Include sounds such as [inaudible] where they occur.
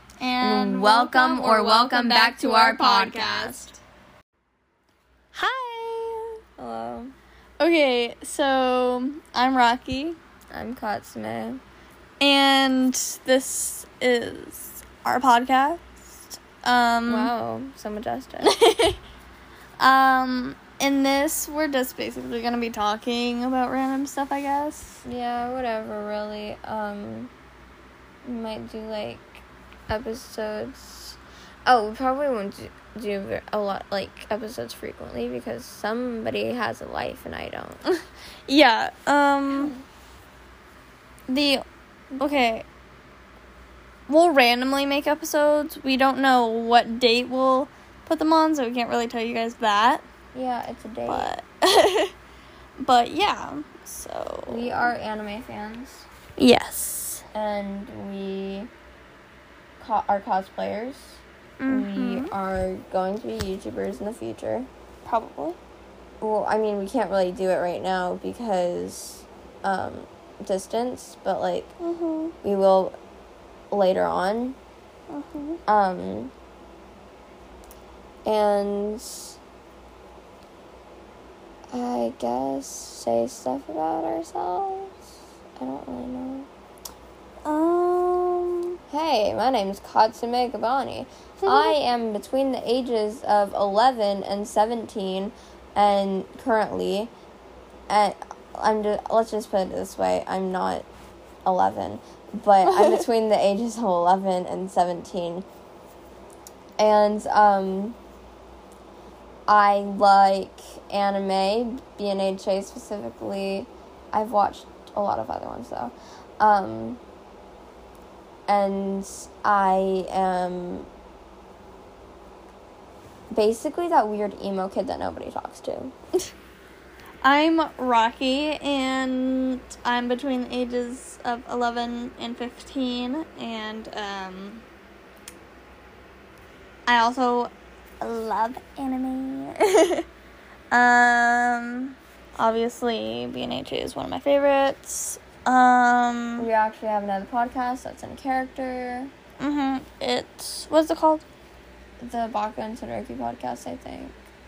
And welcome or welcome back to our podcast. Hi. Hello. Okay, so I'm Rocky, I'm Katsume. and this is our podcast. Um, Wow, so majestic. um, in this, we're just basically gonna be talking about random stuff, I guess. yeah, whatever, really. Um, we might do like episodes. Oh, we probably won't do, do ver- a lot like episodes frequently because somebody has a life and I don't. Yeah. Um. The okay. We'll randomly make episodes. We don't know what date we'll put them on, so we can't really tell you guys that. yeah, it's a date. But [laughs] but yeah. So we are anime fans yes. and we co- are cosplayers. Mhm. We are going to be YouTubers in the future. Probably. Well, I mean, we can't really do it right now because um, distance, but like Mhm. we will later on. Mhm. Um, and I guess say stuff about ourselves. I don't really know. Um. Hey, my name's Katsume Gabani. I am between the ages of 11 and 17, and currently, and I'm just, let's just put it this way I'm not 11, but I'm between the ages of 11 and 17. And, um, I like anime, BNHA specifically. I've watched a lot of other ones though. Um, and I am basically that weird emo kid that nobody talks to. I'm Rocky, and I'm between the ages of 11 and 15, and um, I also love anime. [laughs] um, obviously, BNH is one of my favorites. Um, [laughs] We actually have another podcast that's in character, hmm it's what's it called? the Baka and Todoroki podcast, I think.